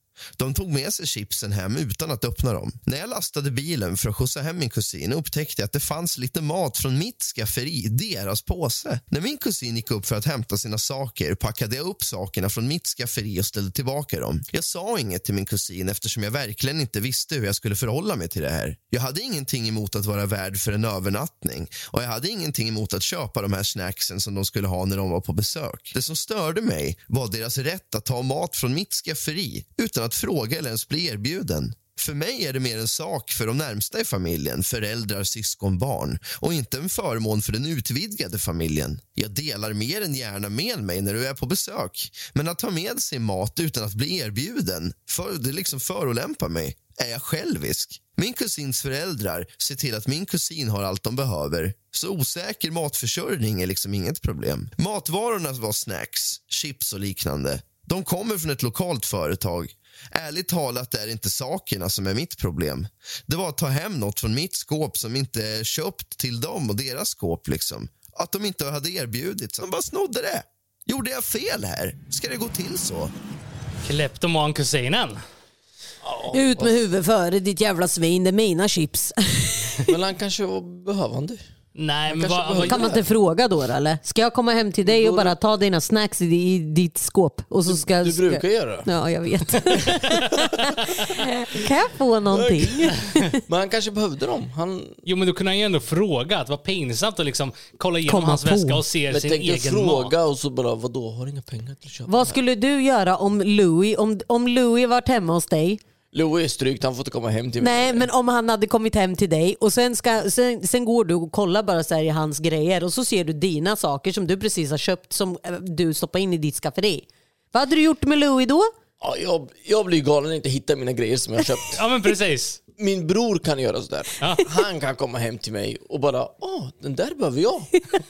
De tog med sig chipsen hem utan att öppna dem. När jag lastade bilen för att skjutsa hem min kusin upptäckte jag att det fanns lite mat från mitt skafferi i deras påse. När min kusin gick upp för att hämta sina saker packade jag upp sakerna från mitt skafferi och ställde tillbaka dem. Jag sa inget till min kusin eftersom jag verkligen inte visste hur jag skulle förhålla mig till det här. Jag hade ingenting emot att vara värd för en övernattning och jag hade ingenting emot att köpa de här snacksen som de skulle ha när de var på besök. Det som störde mig var deras rätt att ta mat från mitt skafferi utan att fråga eller ens bli erbjuden. För mig är det mer en sak för de närmsta i familjen, föräldrar, syskon, barn och inte en förmån för den utvidgade familjen. Jag delar mer än gärna med mig när du är på besök men att ta med sig mat utan att bli erbjuden, för, det liksom förolämpar mig. Är jag självisk? Min kusins föräldrar ser till att min kusin har allt de behöver. Så osäker matförsörjning är liksom inget problem. Matvarorna var snacks, chips och liknande. De kommer från ett lokalt företag. Ärligt talat är det inte sakerna som är mitt problem. Det var att ta hem något från mitt skåp som inte är köpt till dem och deras skåp. liksom. Att de inte hade erbjudits. De bara snodde det. Gjorde jag fel här? Ska det gå till så? Kleptoman-kusinen. Ut med huvudet före ditt jävla svin, det är mina chips. Men han kanske var behövande. Nej, men kanske vad, behöver- vad, Kan man inte fråga då då, eller? Ska jag komma hem till dig och bara ta dina snacks i, i ditt skåp? Och så ska, Du brukar göra det. Ja, jag vet. kan jag få någonting? Men han kanske behövde dem. Han, jo, men då kunde han ju ändå fråga. Att det var pinsamt att liksom kolla igenom Komma hans på. väska och se men sin tänkte egen fråga mat. och så bara, vadå, har inga pengar till att köpa? Vad skulle du göra om Louis, om, om Louis varit hemma hos dig? Louis är strykt, han får inte komma hem till mig. Nej, men om han hade kommit hem till dig och sen, ska, sen, sen går du och kollar bara så här i hans grejer och så ser du dina saker som du precis har köpt som eh, du stoppar in i ditt skafferi. Vad hade du gjort med Louis då? Ja, jag, jag blir galen när jag inte hittar mina grejer som jag har köpt. Ja, men precis. Min bror kan göra sådär. Han kan komma hem till mig och bara åh, den där behöver jag.